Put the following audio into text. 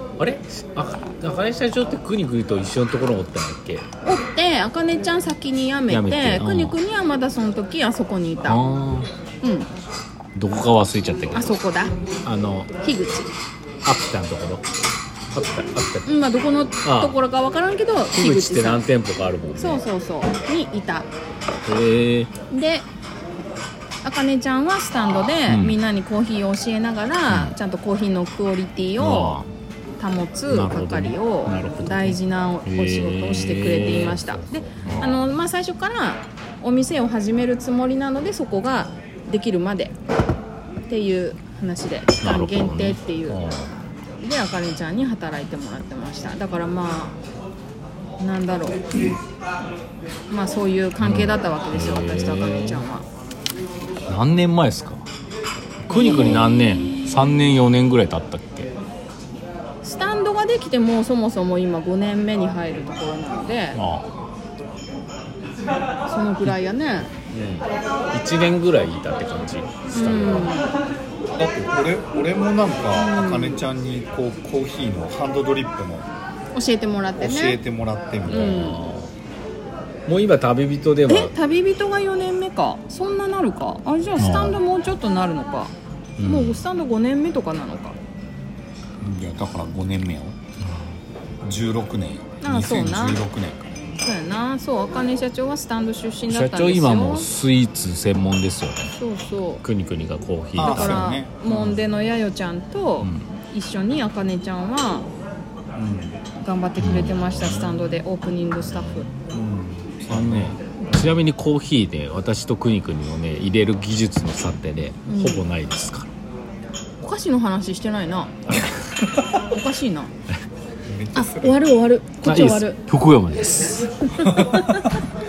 あれあ中西社長ってくにくにと一緒のところにおったんだっけおってあかねちゃん先に辞め辞めててくにくにはまだその時あそこにいたうんあーどこか忘れちゃったけどあそこだあの樋口アピタのところあったあったうんまあどこのああところかわからんけど樋口ってさ何ん店舗かあるもんねそうそうそうにいたへえであかねちゃんはスタンドでうんみんなにコーヒーを教えながら、うんちゃんとコーヒーのクオリティを保つなるほど係をなるほど大事なお仕事をしてくれていました、へーであの、まあ、最初からお店を始めるつもりなのでそこができるまでっていう話で期間限定っていう、であかねちゃんに働いてもらってましただからまあなんだろうまあそういう関係だったわけですよ、うん私とあかねちゃんは何年前ですかくにくに何年3年4年ぐらい経ったっけスタンドができてもうそもそも今5年目に入るところなのであそのくらいやね1年ぐらいいたって感じスタンドがだって俺俺もなんかあかねちゃんにこうコーヒーのハンドドリップの教えてもらってね教えてもらってみたいな、うんもう今旅人でえは旅人が4年目かそんななるかあじゃあスタンドもうちょっとなるのか、うんもうスタンド5年目とかなのかいやだから5年目よ16年ああそう2016年なかそうやなそうあかね社長はスタンド出身だ社ったんですよ長今もうスイーツ専門ですよねそうそうくにくにがコーヒあだーか出すら、そうねモンデのやよちゃんとうん一緒にあかねちゃんはなうん頑張ってくれてました、スタンドでオープニングスタッフあのねちなみにコーヒーで私とくにくにのね入れる技術の差ってね、うんほぼないですからお菓子の話してないなおかしいなめっちゃあ終わる終わるこっち終わあいいるです福山です